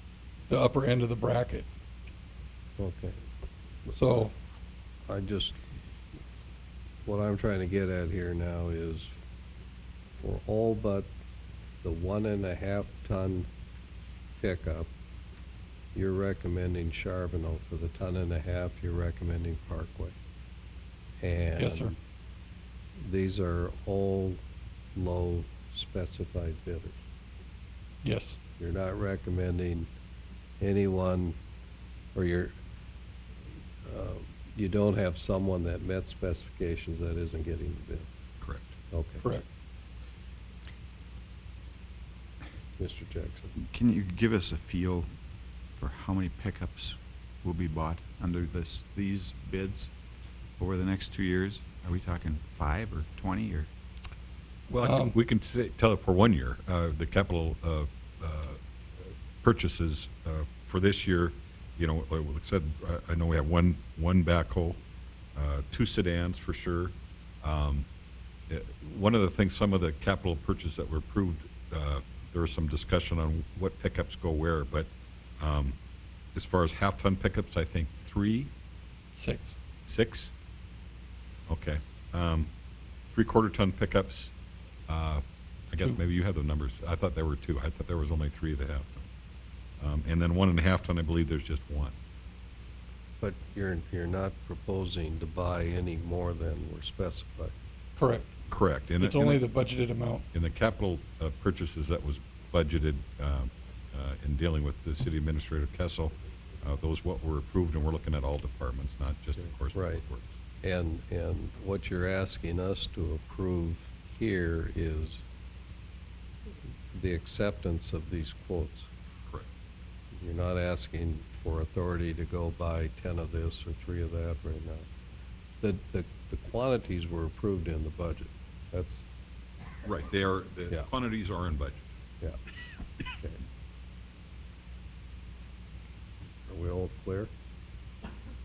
the upper end of the bracket. Okay, So, I just, what I'm trying to get at here now is for all but the one and a half ton pickup, you're recommending Charbonneau. For the ton and a half, you're recommending Parkway. yes, sir. And these are all low specified bidders. Yes, You're not recommending anyone, or you're, uh, you don't have someone that met specifications that isn't getting the bid. Correct. Okay. correct. Mr. Jackson. Can you give us a feel for how many pickups will be bought under this, these bids over the next two years? Are we talking five or 20 or? Well, I Um, think we can say, tell it for one year, uh, the capital, uh, uh, purchases, uh, for this year, you know, like I said, I, I know we have one, one backhoe, uh, two sedans for sure. Um, eh, one of the things, some of the capital purchase that were approved, uh, there was some discussion on what pickups go where, but, um, as far as half-ton pickups, I think three, Six. Six? Okay. Um, three-quarter ton pickups, uh, I guess Two. maybe you have the numbers. I thought there were two. I thought there was only three that have them. Um, and then one and a half ton, I believe there's just one. But you're, you're not proposing to buy any more than were specified. Correct. Correct. And It's only the budgeted amount. In the capital uh, purchases that was budgeted, um, uh, in dealing with the city administrator Kessel, uh, those what were approved, and we're looking at all departments, not just, of course, Public Right. Works. And, and what you're asking us to approve here is the acceptance of these quotes. Correct. You're not asking for authority to go buy ten of this or three of that right now. The, the, the quantities were approved in the budget. That's, Right, they are, Yeah. the quantities are in budget. yeah. Okay. Are we all clear?